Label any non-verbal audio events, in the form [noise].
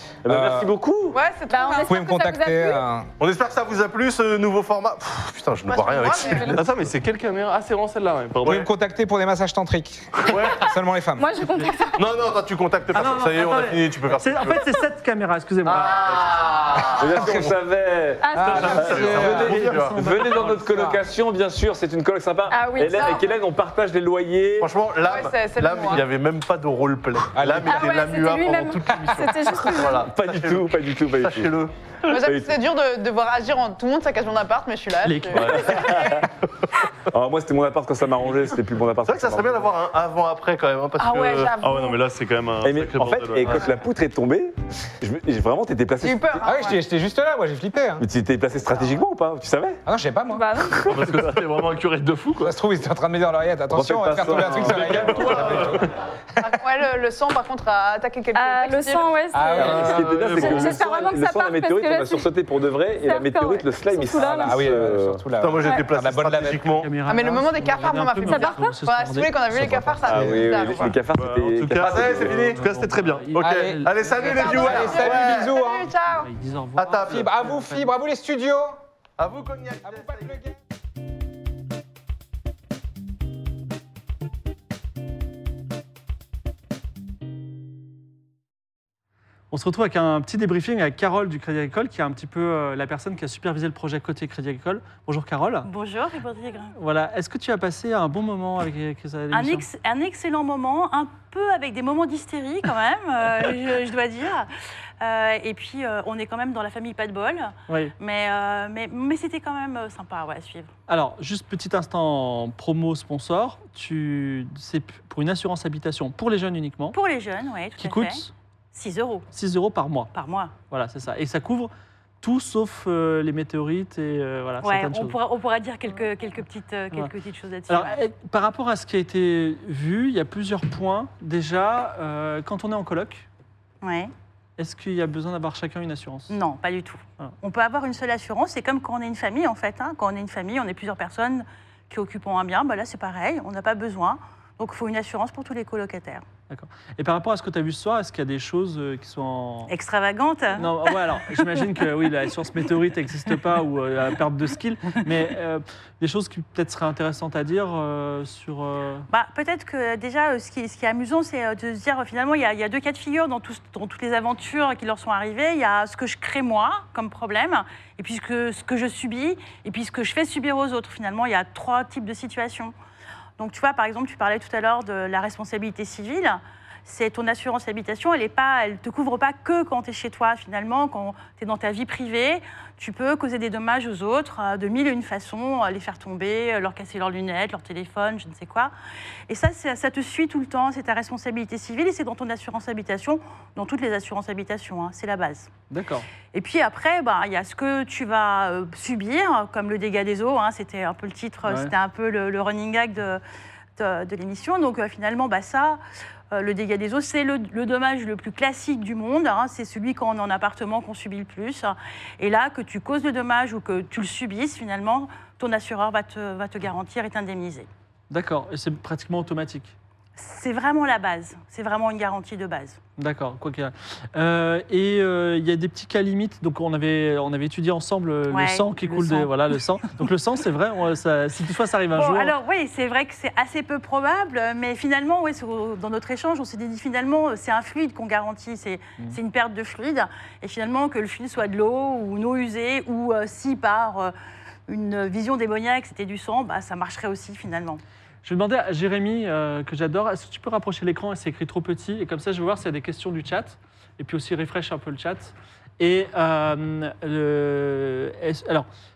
Eh ben, Euh, Merci beaucoup. Ouais, c'est Bah, tout. on hein. Vous pouvez me que ça vous a contacter. plu Ah euh, On espère que ça vous a plu ce nouveau format. Pff, putain, je ne Moi, vois je rien avec vois, ça. mais je le- Attends, mais c'est quelle caméra Ah, c'est vraiment celle-là, ouais. Vous pouvez me contacter pour des massages tantriques. Seulement les femmes. Moi, je contacte. Non, non, attends, tu contactes Ah, personne. non, non, ça y est, on a attendez. fini, tu Ah. peux faire ça. C'est- En fait, c'est cette caméra, excusez-moi. Mais bien sûr, on savait. Ah, c'est- Ah, Euh, c'est- venez- euh, Venez dans notre colocation, bien sûr, c'est une coloc sympa. Ah oui, Hélène, ça. avec Hélène, on partage les loyers. Franchement, là, Ouais, c'est- c'est là, le moi. il n'y avait même pas de roleplay. Ah, Là, mais ah t'es ouais, la c'était mua pendant lui-même. toute Ah, l'émission. [laughs] C'était juste lui-même. Voilà. Pas du tout, pas du tout, pas du tout. Sachez-le. Moi, j'avoue que c'est dur de de devoir agir en tout le monde saccage mon appart, mais je suis là. Les- [laughs] je- Alors, Ah, moi, c'était mon appart quand ça m'arrangeait, c'était plus mon appart. C'est vrai que ça serait bien d'avoir un avant-après quand même. hein, parce Ah ouais, que- j'avoue. Ah ouais, non, mais là, c'est quand même un. Eh, mais sacré en fait, bordel, ouais. et quand la poutre est tombée, je me- j'ai vraiment, t'étais J'ai placé. eu peur. Ah hein, ouais, j'étais- j'étais juste là, moi, j'ai flippé. hein. Mais tu t'es placé stratégiquement ou pas Tu savais Ah non, je sais pas, moi. Bah, Bah, non. [laughs] Parce que c'était vraiment un curé de fou, quoi. Ça se trouve, ils étaient en train de me dire à l'oreillette, attention, on va te faire Refaites tomber pas un truc sur la gueule. Ah, Ouais, le, le sang, par contre, a attaqué quelqu'un. Ah, le sang, ouais. c'est- Ah ouais. Ce qui était bien, c'est que le J'espère soir, vraiment que le ça soir, parte, la parce météorite, que là, on va c'est- surtout pour de vrai, et la J'espère météorite, que- le slime, il surtout là, là. Ah oui, euh, surtout là. Putain, moi j'ai été la placé bonne lavette. stratégiquement. Caméra, Ah, mais le moment des ça cafards, me m'a regardait fait un Ça peu, part mais pas se Voilà, si vous voulez qu'on a vu Ça les part cafards, ça Ah fait oui, bizarre, oui, quoi. les cafards, Bah, c'était. en tout les cas, cafards, Ah, ça y est, c'était- c'est fini. pas. En tout cas, c'était très bien. Ok. Allez. Allez, salut les Pardon, viewers. Allez, salut, Ouais. bisous. hein. Salut, ciao. Ils disent au revoir. À table. Fibre, à vous, Fibre, à vous les studios. À vous, Cognac. À vous, Pat Le Guen. On se retrouve avec un petit débriefing avec Carole du Crédit Agricole, qui est un petit peu euh, la personne qui a supervisé le projet côté Crédit Agricole. Bonjour Carole. Bonjour, Ribaudy Aigrin. Voilà, est-ce que tu as passé un bon moment avec Chris Un, ex- un excellent moment, un peu avec des moments d'hystérie quand même, [laughs] euh, je, je dois dire. Euh, et puis, euh, on est quand même dans la famille pas de bol, Oui. mais, euh, mais, mais c'était quand même euh, sympa ouais, à suivre. Alors, juste petit instant promo sponsor. Tu... C'est p- pour une assurance habitation pour les jeunes uniquement, Pour les jeunes, oui, tout qui à fait. coûte 6 euros 6 euros par mois. par mois. Voilà, c'est ça. Et ça couvre tout sauf euh, les météorites et euh, voilà, Ouais, certaines on, choses. pourra, on pourra dire quelques, quelques, petites, euh, quelques Ouais. petites choses là-dessus. Alors, ouais. eh, par rapport à ce qui a été vu, il y a plusieurs points. Déjà, euh, quand on est en coloc, Ouais. est-ce qu'il y a besoin d'avoir chacun une assurance Non, pas du tout. Ah. On peut avoir une seule assurance. C'est comme quand on est une famille, en fait. hein. Quand on est une famille, on est plusieurs personnes qui occupent un bien. Bah là, c'est pareil. On n'a pas besoin. Donc, il faut une assurance pour tous les colocataires. Et par rapport à ce que tu as vu ce soir, est-ce qu'il y a des choses euh, qui sont en... Extravagante Non, ouais, alors, j'imagine que oui, la science météorite n'existe pas ou euh, la perte de skill, mais euh, des choses qui peut-être seraient intéressantes à dire euh, sur. euh, Bah, Peut-être que déjà, euh, ce qui, ce qui est amusant, c'est euh, de se dire, euh, finalement, il y, a, il y a deux cas de figure dans, tout ce- dans toutes les aventures qui leur sont arrivées. Il y a ce que je crée moi comme problème, et puis ce que, ce que je subis, et puis ce que je fais subir aux autres. Finalement, il y a trois types de situations. Donc, tu vois, par exemple, tu parlais tout à l'heure de la responsabilité civile. C'est ton assurance habitation, elle est pas, elle te couvre pas que quand tu es chez toi, finalement, quand tu es dans ta vie privée. Tu peux causer des dommages aux autres euh, de mille et une façons, euh, les faire tomber, euh, leur casser leurs lunettes, leur téléphone, je ne sais quoi. Et ça, c'est- ça te suit tout le temps. C'est ta responsabilité civile et c'est dans ton assurance habitation, dans toutes les assurances habitation. hein, c'est la base. D'accord. Et puis après, bah, il y a ce que tu vas euh, subir, comme le dégât des eaux. hein, c'était un peu le titre, Ouais. c'était un peu le, le running gag de, de, de l'émission. Donc euh, finalement, bah, ça. euh, Le dégât des eaux, c'est le, le dommage le plus classique du monde. hein, C'est celui quand on est en appartement qu'on subit le plus. Et là, que tu causes le dommage ou que tu le subisses, finalement, ton assureur va te, va te garantir et t'indemniser. D'accord. Et c'est pratiquement automatique. C'est vraiment la base. C'est vraiment une garantie de base. D'accord, quoi qu'il y a. Euh, et euh, il y a des petits cas limites. Donc on avait, on avait étudié ensemble euh, le Ouais, sang qui le coule de. sang. Voilà, le sang. Donc le sang, c'est vrai, on- ça- si toutefois ça arrive un Bon, jour. alors oui, c'est vrai que c'est assez peu probable, mais finalement, oui, sur- dans notre échange, on s'est dit finalement, euh, c'est un fluide qu'on garantit, c'est Mm. c'est une perte de fluide, et finalement que le fluide soit de l'eau ou une eau usée, ou euh, si par euh, une vision démoniaque c'était du sang, bah, ça marcherait aussi finalement. Je vais demander à Jérémy, euh, que j'adore, est-ce que tu peux rapprocher l'écran C'est écrit trop petit. Et comme ça, je vais voir s'il y a des questions du chat. Et puis aussi, refresh un peu le chat. Et euh, le- est-ce- alors,